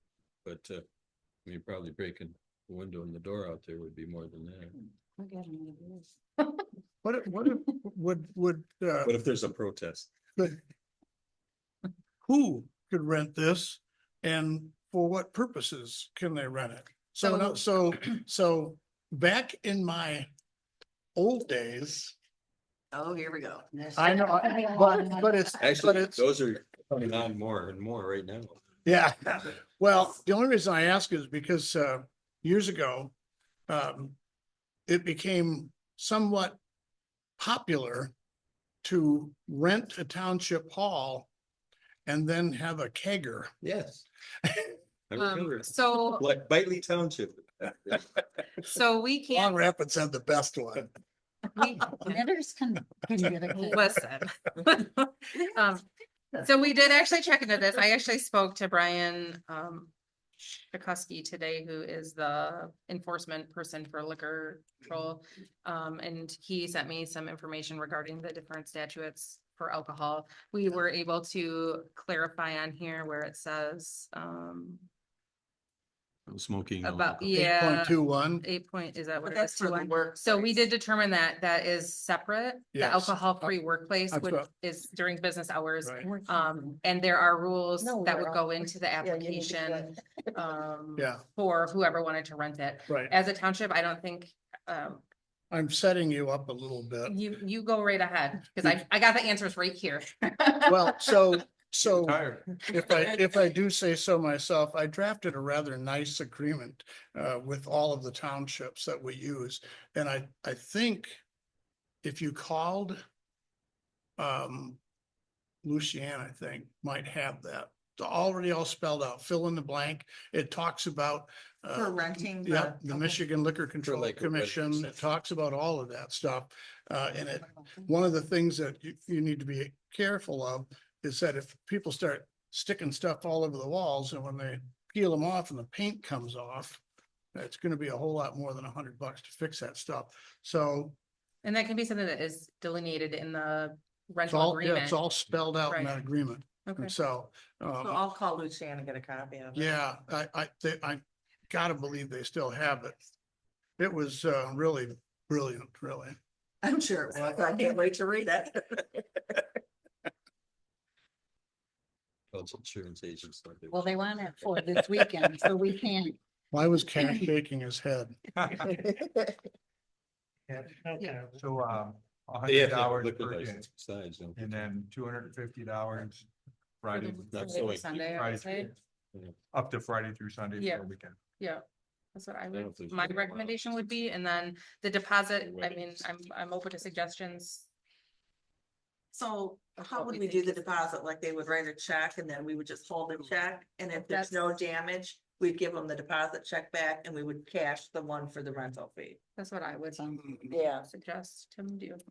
but, uh, I mean, probably breaking the window and the door out there would be more than that. I'll get another beer. What, if- what, if- would, would, uh, What if there's a protest? who could rent this? And for what purposes can they rent it? So, no- so, so back in my old days, Oh, here we go. I know, I- but, but it's, but Actually, it's, those are coming on more and more right now. yeah. Well, the only reason I ask is because, uh, years ago, um, it became somewhat popular to rent a township hall and then have a kegger. Yes. I Um, remember, so, like Bailey Township. so we Long can't, Rapids had the best one. we, Letters can, can get a kid. listen. Um, So we did actually check into this. I actually spoke to Brian, um, Chakowski today, who is the enforcement person for liquor control. Um, and he sent me some information regarding the different statutes for alcohol. We were able to clarify on here where it says, um, Smoking. about, Eight yeah. point two one. Eight point, is that what But it is? that's for Two the one? work. So we did determine that that is separate, the Yes. alcohol-free workplace, That's which what- is during business hours. Right. Um, and there are rules No, that we're would all- go into the application, um, Yeah, for whoever wanted to rent it. right. As a township, I don't think, um, I'm setting you up a little bit. you, you go right ahead, because I, I got the answers right here. Well, so, so Tired. if I, if I do say so myself, I drafted a rather nice agreement uh, with all of the townships that we use. And I, I think if you called um, Lucian, I think, might have that It's already all spelled out, fill in the blank. It talks about uh, For renting. the- Yep, the okay. Michigan Liquor Control like a Commission, residence. it talks about all of that stuff. Uh, and it, one of the things that you, you need to be careful of is that if people start sticking stuff all over the walls and when they peel them off and the paint comes off, it's gonna be a whole lot more than a hundred bucks to fix that stuff. So And that can be something that is delineated in the it's rental all, yeah, agreement. it's all spelled out in that Right. agreement. Okay. And so, um, So I'll call Luciana and get a copy of it. Yeah, I, I, they- I gotta believe they still have it. It was, uh, really brilliant, really. I'm sure it was. I can't wait to read it. Well, Insurance agents. like they- Well, they want it for this weekend, so we can't. Why was Ken shaking his head? Yeah. So, um, a They have to have hundred dollars liquor per day, license Besides, don't and then two hundred and fifty dollars For Friday, the- That's for the the way- Sunday, I Friday, would say. through- Yeah. up to Friday through Sunday Yeah. for the weekend. Yeah, that's what I don't know would, if there's my really a lot of recommendation would be, and then the deposit, I Right. mean, I'm, I'm open to suggestions. So That's how what would we we do think the is- deposit? Like they would write a check and then we would just hold the check? And if That's- there's no damage, we'd give them the deposit check back and we would cash the one for the rental fee. That's what I would Mm-hmm. Yeah. suggest Tim do.